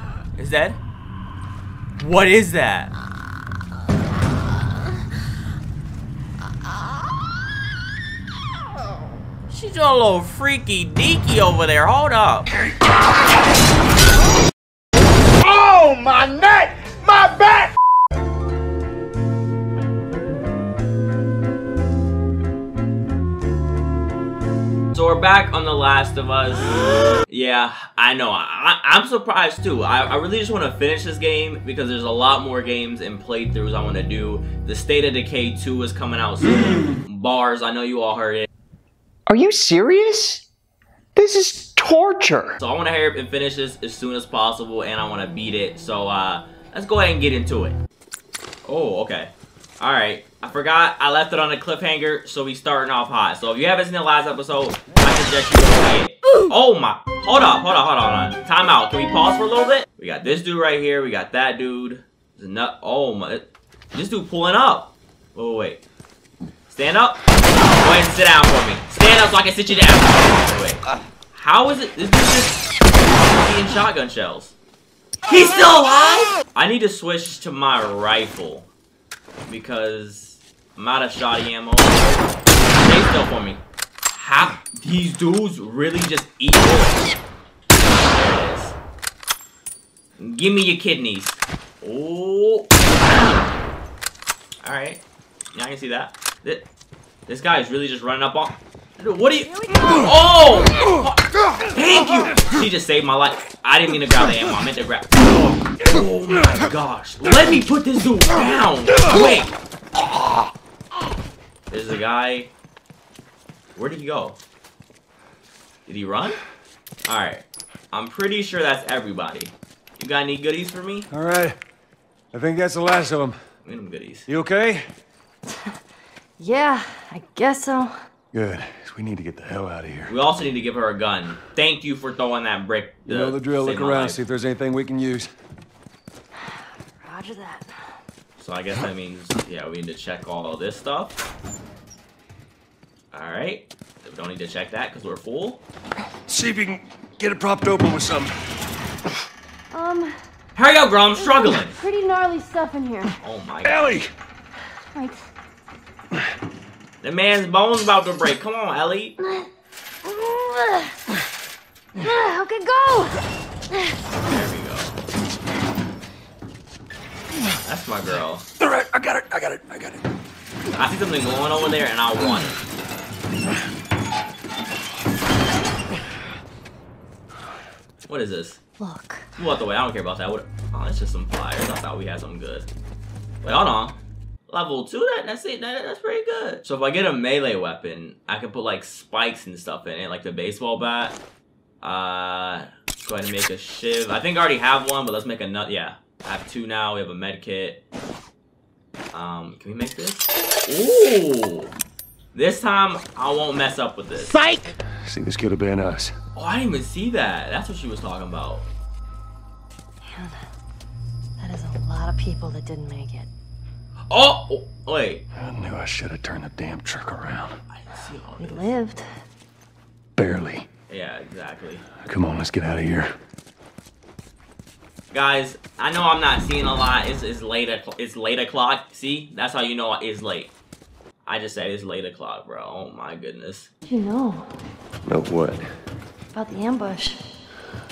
Is that? What is that? She's doing a little freaky deaky over there. Hold up. Oh, my neck! My back! So we're back on The Last of Us. yeah, I know. I, I'm surprised too. I, I really just want to finish this game because there's a lot more games and playthroughs I want to do. The State of Decay 2 is coming out soon. Bars, I know you all heard it. Are you serious? This is torture. So I want to hurry up and finish this as soon as possible and I want to beat it. So uh, let's go ahead and get into it. Oh, okay. Alright, I forgot I left it on a cliffhanger, so we starting off hot. So if you haven't seen the last episode, I suggest you go it. Oh my, hold up, hold on, hold on, hold on. Time out, can we pause for a little bit? We got this dude right here, we got that dude. Nut, oh my, this dude pulling up. Oh wait, stand up. Go ahead and sit down for me. Stand up so I can sit you down. Wait. How is it, this dude just eating shotgun shells. He's still alive? I need to switch to my rifle because I'm out of shoddy ammo. Stay still for me. How these dudes really just eat bullets. There it is. Give me your kidneys. Oh. Alright. Yeah, I can see that. This, this guy is really just running up on. What are you? Oh! Thank you! She just saved my life. I didn't mean to grab the ammo. I meant to grab. Oh my gosh. Let me put this dude down. Wait. There's a guy. Where did he go? Did he run? Alright. I'm pretty sure that's everybody. You got any goodies for me? All right. I think that's the last of them. Give me them goodies. You okay? Yeah, I guess so. Good. We need to get the hell out of here. We also need to give her a gun. Thank you for throwing that brick. You know the drill. saved Look around, life. see if there's anything we can use. Roger that. So I guess that means, yeah, we need to check all of this stuff. Alright. We don't need to check that because we're full. See if you can get it propped open with something. Um, Hurry up, girl. I'm struggling. pretty gnarly stuff in here. Oh my god. Ellie! Right. The man's bones about to break. Come on, Ellie. Okay, go! There we go. That's my girl. All right, I got it, I got it, I got it. I see something going over there and I want it. What is this? Look. Move out the way. I don't care about that. What? Oh, it's just some flyers. I thought we had something good. Wait, hold on. Level two. That that's it. That, that's pretty good. So if I get a melee weapon, I can put like spikes and stuff in it, like the baseball bat. Uh, go ahead and make a shiv. I think I already have one, but let's make another. Yeah, I have two now. We have a med kit. Um, can we make this? Ooh. This time I won't mess up with this. Psych! See, this could have been us. Oh, I didn't even see that. That's what she was talking about. Man, that is a lot of people that didn't make it. Oh, oh, wait. I knew I should have turned the damn truck around. I didn't see all We lived. Barely. Yeah, exactly. Come on, let's get out of here. Guys, I know I'm not seeing a lot. It's, it's late. o'clock- It's late o'clock. See, that's how you know it's late. I just said it's late o'clock, bro. Oh my goodness. You know No what? about the ambush.